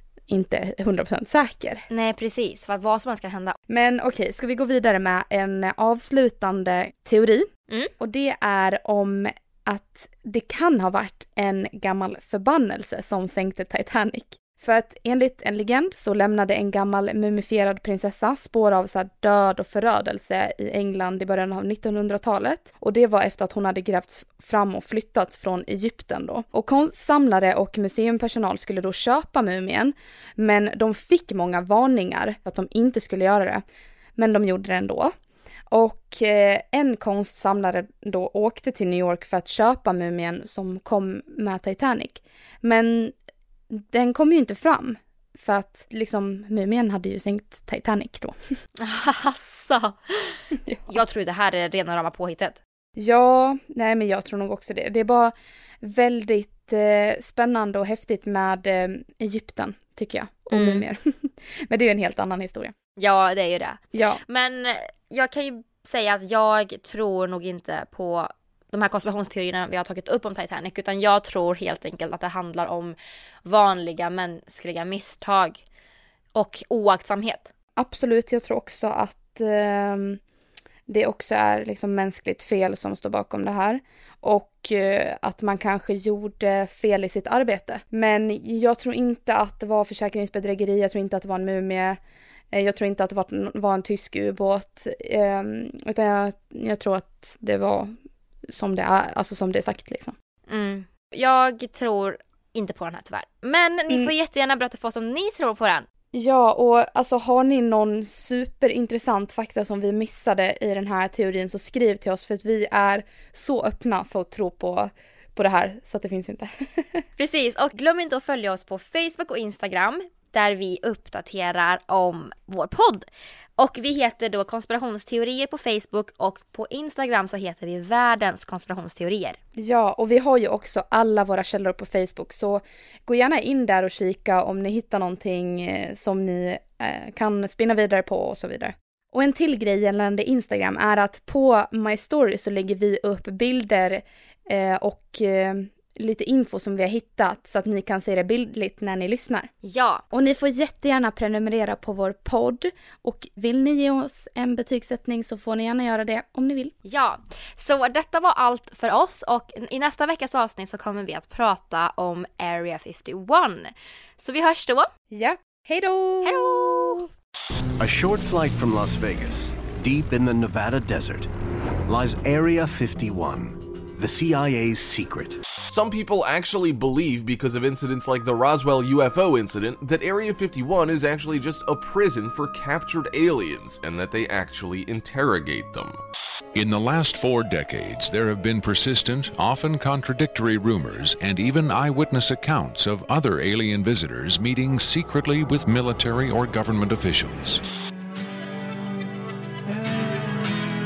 inte 100% säker. Nej precis, för att vad som helst kan hända. Men okej, okay, ska vi gå vidare med en avslutande teori? Mm. Och det är om att det kan ha varit en gammal förbannelse som sänkte Titanic. För att enligt en legend så lämnade en gammal mumifierad prinsessa spår av så död och förödelse i England i början av 1900-talet. Och det var efter att hon hade grävts fram och flyttats från Egypten då. Och konstsamlare och museumpersonal skulle då köpa mumien, men de fick många varningar för att de inte skulle göra det. Men de gjorde det ändå. Och eh, en konstsamlare då åkte till New York för att köpa mumien som kom med Titanic. Men den kom ju inte fram. För att liksom mumien hade ju sänkt Titanic då. Asså! ja. Jag tror det här är rena rama påhittet. Ja, nej men jag tror nog också det. Det är bara väldigt eh, spännande och häftigt med eh, Egypten, tycker jag. Och mm. mumier. men det är ju en helt annan historia. Ja, det är ju det. Ja. Men jag kan ju säga att jag tror nog inte på de här konspirationsteorierna vi har tagit upp om Titanic utan jag tror helt enkelt att det handlar om vanliga mänskliga misstag och oaktsamhet. Absolut, jag tror också att eh, det också är liksom mänskligt fel som står bakom det här och eh, att man kanske gjorde fel i sitt arbete. Men jag tror inte att det var försäkringsbedrägeri, jag tror inte att det var en mumie, eh, jag tror inte att det var, en tysk ubåt, ehm, utan jag, jag tror att det var som det är, alltså som det är sagt liksom. Mm. Jag tror inte på den här tyvärr. Men ni mm. får jättegärna berätta för oss om ni tror på den. Ja, och alltså har ni någon superintressant fakta som vi missade i den här teorin så skriv till oss för att vi är så öppna för att tro på på det här så att det finns inte. Precis, och glöm inte att följa oss på Facebook och Instagram där vi uppdaterar om vår podd. Och vi heter då konspirationsteorier på Facebook och på Instagram så heter vi världens konspirationsteorier. Ja, och vi har ju också alla våra källor på Facebook så gå gärna in där och kika om ni hittar någonting eh, som ni eh, kan spinna vidare på och så vidare. Och en till grej gällande Instagram är att på My Story så lägger vi upp bilder eh, och eh, lite info som vi har hittat så att ni kan se det bildligt när ni lyssnar. Ja. Och ni får jättegärna prenumerera på vår podd och vill ni ge oss en betygssättning så får ni gärna göra det om ni vill. Ja, så detta var allt för oss och i nästa veckas avsnitt så kommer vi att prata om Area 51. Så vi hörs då. Ja, hej då! Hej då! A short flight from Las Vegas, deep in the Nevada desert, lies Area 51. The CIA's secret. Some people actually believe, because of incidents like the Roswell UFO incident, that Area 51 is actually just a prison for captured aliens and that they actually interrogate them. In the last four decades, there have been persistent, often contradictory rumors and even eyewitness accounts of other alien visitors meeting secretly with military or government officials.